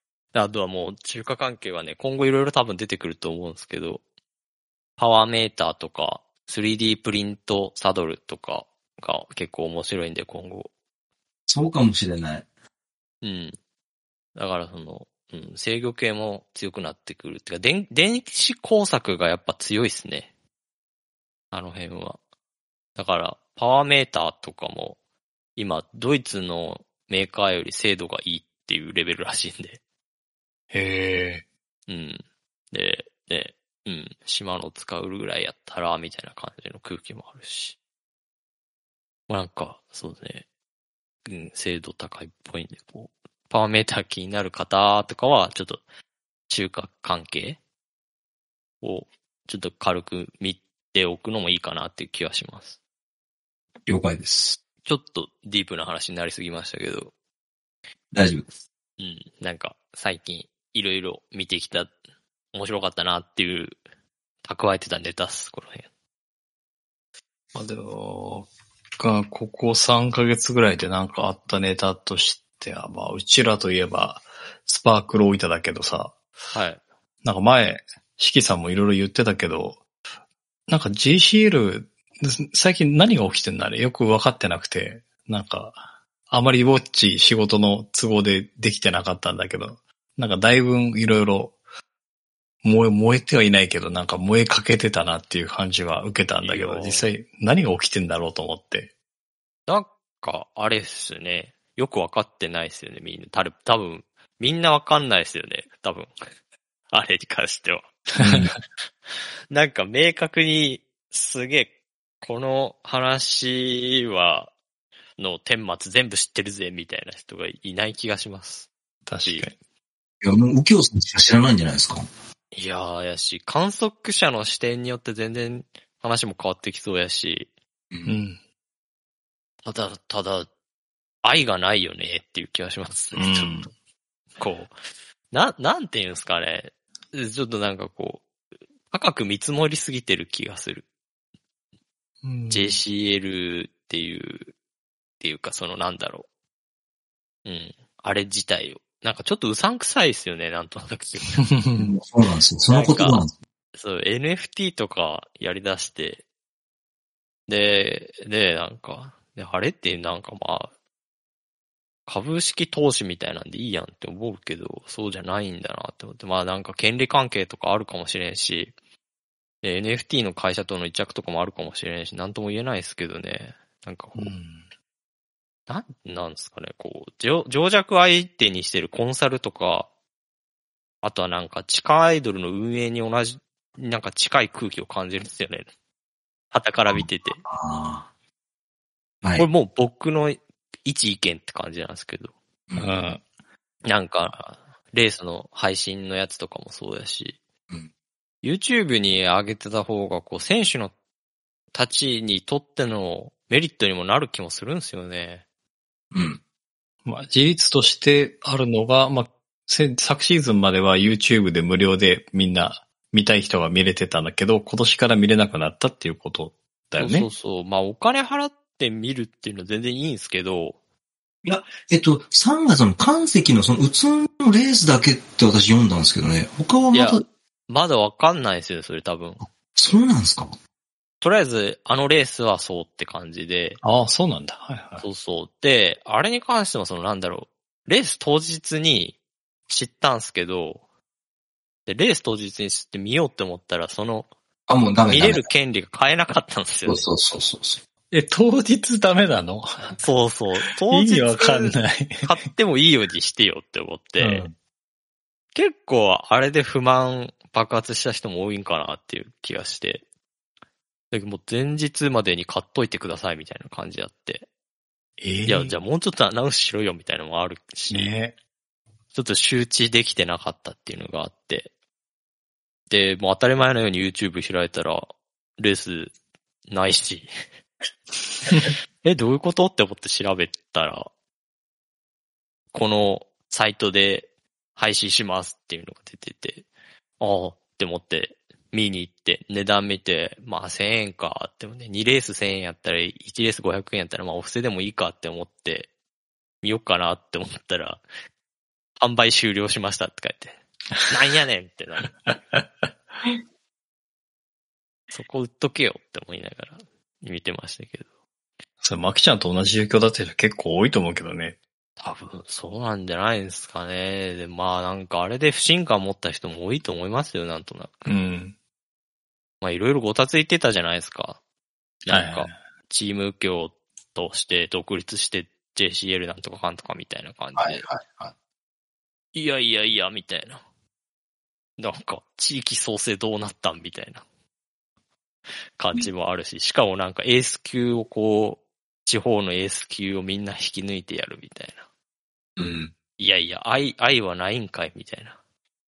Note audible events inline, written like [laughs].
であとはもう中華関係はね、今後いろいろ多分出てくると思うんですけど、パワーメーターとか、3D プリントサドルとかが結構面白いんで、今後。そうかもしれない。うん。だからその、うん、制御系も強くなってくる。てか、電、電子工作がやっぱ強いっすね。あの辺は。だから、パワーメーターとかも、今、ドイツのメーカーより精度がいいっていうレベルらしいんで。へえ。うん。で、で、うん、島の使うぐらいやったら、みたいな感じの空気もあるし。まあなんか、そうですね。うん、精度高いっぽいんで、こう、パワーメーター気になる方とかは、ちょっと、中華関係を、ちょっと軽く見ておくのもいいかなっていう気はします。了解です。ちょっとディープな話になりすぎましたけど、大丈夫です。うん、なんか最近いろいろ見てきた、面白かったなっていう、蓄えてたネタっす、この辺。まあでも、が、ここ3ヶ月ぐらいでなんかあったネタとしては、まあ、うちらといえば、スパークル置いただけどさ、はい。なんか前、四季さんもいろいろ言ってたけど、なんか GCL、最近何が起きてんだあれよくわかってなくて、なんか、あまりウォッチ仕事の都合でできてなかったんだけど、なんかだいぶいろいろ燃え、燃えてはいないけど、なんか燃えかけてたなっていう感じは受けたんだけいいど、よ実際何が起きてんだろうと思って。なんか、あれっすね。よくわかってないっすよね、みんな。たる、多分、みんなわかんないっすよね、多分。 [laughs] あれに関して [laughs] は。なんか明確に、すげえ、この話は、の顛末全部知ってるぜ、みたいな人がいない気がします。確かに。いや、もう右京さんしか知らないんじゃないですか。いやー、やし、観測者の視点によって全然話も変わってきそうやし、うう。ん。ただ、ただ、愛がないよねっていう気がします、うんちょっと。 [laughs] こう、な、なんていうんですかね。ちょっとなんかこう、高く見積もりすぎてる気がする。JCL っていう、っていうかそのなんだろう。うん。あれ自体を。なんかちょっとうさんくさいですよね、なんとなく。うん。そうなんですよ。その言葉なんですそう、NFT とかやり出して、で、で、なんか、で、あれってなんかまあ、株式投資みたいなんでいいやんって思うけど、そうじゃないんだなって思って、まあなんか権利関係とかあるかもしれんし、で NFT の会社との癒着とかもあるかもしれんし、なんとも言えないですけどね。なんかこう、なん、なんですかね、こう、情情弱相手にしてるコンサルとか、あとはなんか地下アイドルの運営に同じ、なんか近い空気を感じるんですよね。旗から見てて。こああ。はれい。もう僕の一意見って感じなんですけど。うん。うんなんか、レースの配信のやつとかもそうやし、うん、 YouTube に上げてた方が、こう、選手のたちにとってのメリットにもなる気もするんですよね。うん。まあ、事実としてあるのが、まあ、せ昨シーズンまでは YouTube で無料でみんな見たい人が見れてたんだけど、今年から見れなくなったっていうことだよね。そうそうそう。まあ、お金払ってして見るっていうのは全然いいんですけど、えっと、3月の関石のそのうつんのレースだけって私読んだんですけどね。他はいまやだ、、まだわかんないですよ、それ多分。そうなんですかとりあえず、あのレースはそうって感じで、ああ、そうなんだ。はいはい。そうそう。で、あれに関してもそのなんだろう、レース当日に知ったんすけど、で、レース当日に知って見ようって思ったら、その、あ、もうダメ見ダメれる権利が買えなかったんですよ、そうね。そうそうそう。え、当日ダメなのそうそう。当意日味わかんない。 [laughs] 買ってもいいようにしてよって思って、うん結構あれで不満爆発した人も多いんかなっていう気がして。だけどもう前日までに買っといてくださいみたいな感じあって。ええ [laughs] いや、じゃあもうちょっとアナウンスしろよみたいなのもあるし、ねちょっと周知できてなかったっていうのがあって。で、もう当たり前のように YouTube 開いたら、レースないし。え、どういうことって思って調べたら、このサイトで配信しますっていうのが出てて、ああって思って見に行って値段見て、まあ1000円かってもね、2レース1000円やったら1レース500円やったらまあお布施でもいいかって思って見ようかなって思ったら、販売終了しましたって書いて。 [laughs] なんやねんってなる。そこ売っとけよって思いながら見てましたけど。それ、マキちゃんと同じ状況だって人結構多いと思うけどね。多分そうなんじゃないですかね。で、まあなんかあれで不信感持った人も多いと思いますよ、なんとなく。うん。まあいろいろごたついてたじゃないですか。なんはかいはい、チーム業として独立して JCL なんとかかんとかみたいな感じで。はいはいはい。いやいやいや、みたいな。なんか、地域創生どうなったんみたいな感じもあるし、しかもなんかエース級をこう、地方のエース級をみんな引き抜いてやるみたいな。うん。いやいや、愛、愛はないんかいみたいな。